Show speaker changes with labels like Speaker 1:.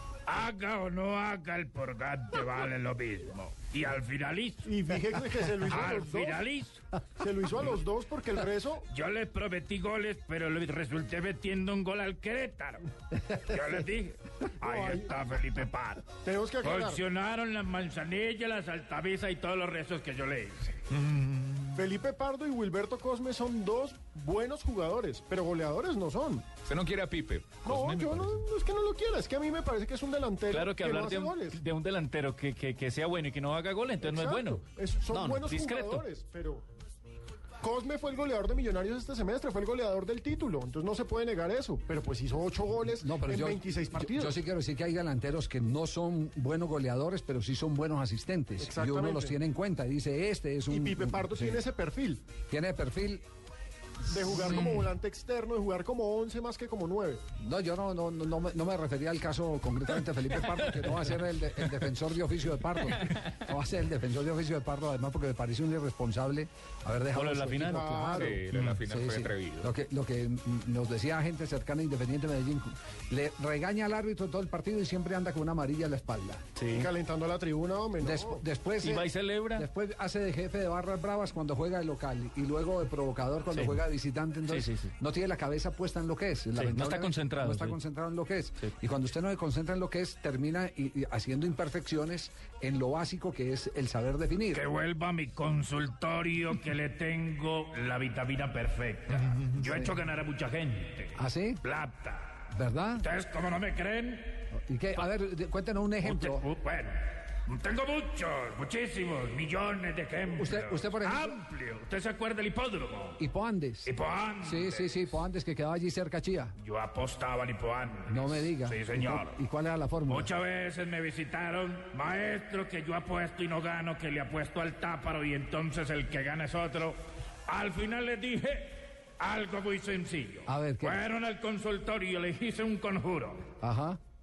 Speaker 1: Haga o no haga el purgante, vale lo mismo. Y al finalizo,
Speaker 2: Y fíjese que se lo hizo a
Speaker 1: al
Speaker 2: los dos.
Speaker 1: finalizo,
Speaker 2: Se lo hizo a los dos porque el rezo.
Speaker 1: yo les prometí goles, pero le resulté metiendo un gol al Querétaro. Yo les dije, ahí está Felipe Paz.
Speaker 2: Tenemos que aclarar.
Speaker 1: Funcionaron las manzanillas, las altavizas y todos los rezos que yo le hice.
Speaker 2: Felipe Pardo y Wilberto Cosme son dos buenos jugadores, pero goleadores no son.
Speaker 3: Usted no quiere a Pipe.
Speaker 2: No,
Speaker 3: Cosme, me
Speaker 2: yo no,
Speaker 3: parece.
Speaker 2: no es que no lo quiera, es que a mí me parece que es un delantero.
Speaker 4: Pues, Claro que
Speaker 2: no
Speaker 4: hablar
Speaker 2: hace
Speaker 4: de un,
Speaker 2: goles.
Speaker 4: de un delantero que, que- que sea bueno y que no haga gol, entonces no es
Speaker 2: Exacto,
Speaker 4: bueno.
Speaker 2: es- son
Speaker 4: No, no,
Speaker 2: buenos
Speaker 4: discreto.
Speaker 2: jugadores, pero. Cosme fue el goleador de Millonarios este semestre, fue el goleador del título, entonces no se puede negar eso. Pero pues hizo ocho goles
Speaker 5: No, pero
Speaker 2: en
Speaker 5: yo,
Speaker 2: 26
Speaker 5: yo-
Speaker 2: partidos.
Speaker 5: Yo, sí quiero decir que hay delanteros que no son buenos goleadores, pero sí son buenos asistentes. Y uno
Speaker 2: Exactamente.
Speaker 5: los tiene en cuenta y dice, este es un...
Speaker 2: y Pipe
Speaker 5: un-
Speaker 2: Pardo
Speaker 5: sí.
Speaker 2: tiene ese perfil
Speaker 5: Tiene perfil.
Speaker 2: de jugar como volante externo, de jugar como 11 más que como 9.
Speaker 5: No, yo no, no, no, no me, no me refería al caso concretamente de Felipe Pardo, que no va a ser el, de- el defensor de oficio de Pardo. No va a ser el defensor de oficio de Pardo, además porque me parece un irresponsable haber dejado...
Speaker 4: Por lo de
Speaker 5: su
Speaker 4: la
Speaker 5: equipo,
Speaker 4: final.
Speaker 2: Claro.
Speaker 3: Sí, la, la final
Speaker 5: Sí,
Speaker 3: fue
Speaker 5: sí.
Speaker 3: atrevido.
Speaker 5: Lo que, lo que mm, nos decía gente cercana a Independiente Medellín, le regaña al árbitro todo el partido y siempre anda con una amarilla en la espalda.
Speaker 4: Sí.
Speaker 2: Calentando a la tribuna, hombre. no.
Speaker 5: Desp- después,
Speaker 4: Y
Speaker 5: eh,
Speaker 4: va y celebra.
Speaker 5: después hace de jefe de barras bravas cuando juega de local y luego de provocador cuando
Speaker 4: Sí.
Speaker 5: juega de visitante. Entonces
Speaker 4: Sí, sí, sí.
Speaker 5: no tiene la cabeza puesta en lo que es. lamentablemente,
Speaker 4: está concentrado,
Speaker 5: No está
Speaker 4: sí.
Speaker 5: concentrado en lo que es.
Speaker 4: Sí.
Speaker 5: Y cuando usted no se concentra en lo que es, termina y- y haciendo imperfecciones en lo básico que es el saber definir.
Speaker 1: Que vuelva a mi consultorio que le tengo la vitamina perfecta. Yo he hecho ganar a mucha gente.
Speaker 5: ¿Ah, sí?
Speaker 1: Plata.
Speaker 5: ¿Verdad?
Speaker 1: Ustedes, como no me creen,
Speaker 5: ¿Y qué? A ver, de- cuéntenos un ejemplo.
Speaker 1: usted- u- bueno, tengo muchos, muchísimos, millones de ejemplos.
Speaker 5: Usted- usted, por ejemplo-
Speaker 1: Amplio. ¿Usted se acuerda del hipódromo?
Speaker 5: Hipoandes.
Speaker 1: Hipoandes.
Speaker 5: Sí, sí, sí, Hipoandes que quedaba allí cerca a Chía.
Speaker 1: Yo apostaba al Hipoandes.
Speaker 5: No me diga.
Speaker 1: Sí, señor.
Speaker 5: ¿Y cu- ¿Y cuál era la fórmula?
Speaker 1: Muchas veces me visitaron, maestro, que yo apuesto y no gano, que le apuesto al táparo y entonces el que gana es otro. Al final les dije algo muy sencillo.
Speaker 5: A ver, ¿qué?
Speaker 1: Fueron al consultorio y les hice un conjuro.
Speaker 5: Ajá.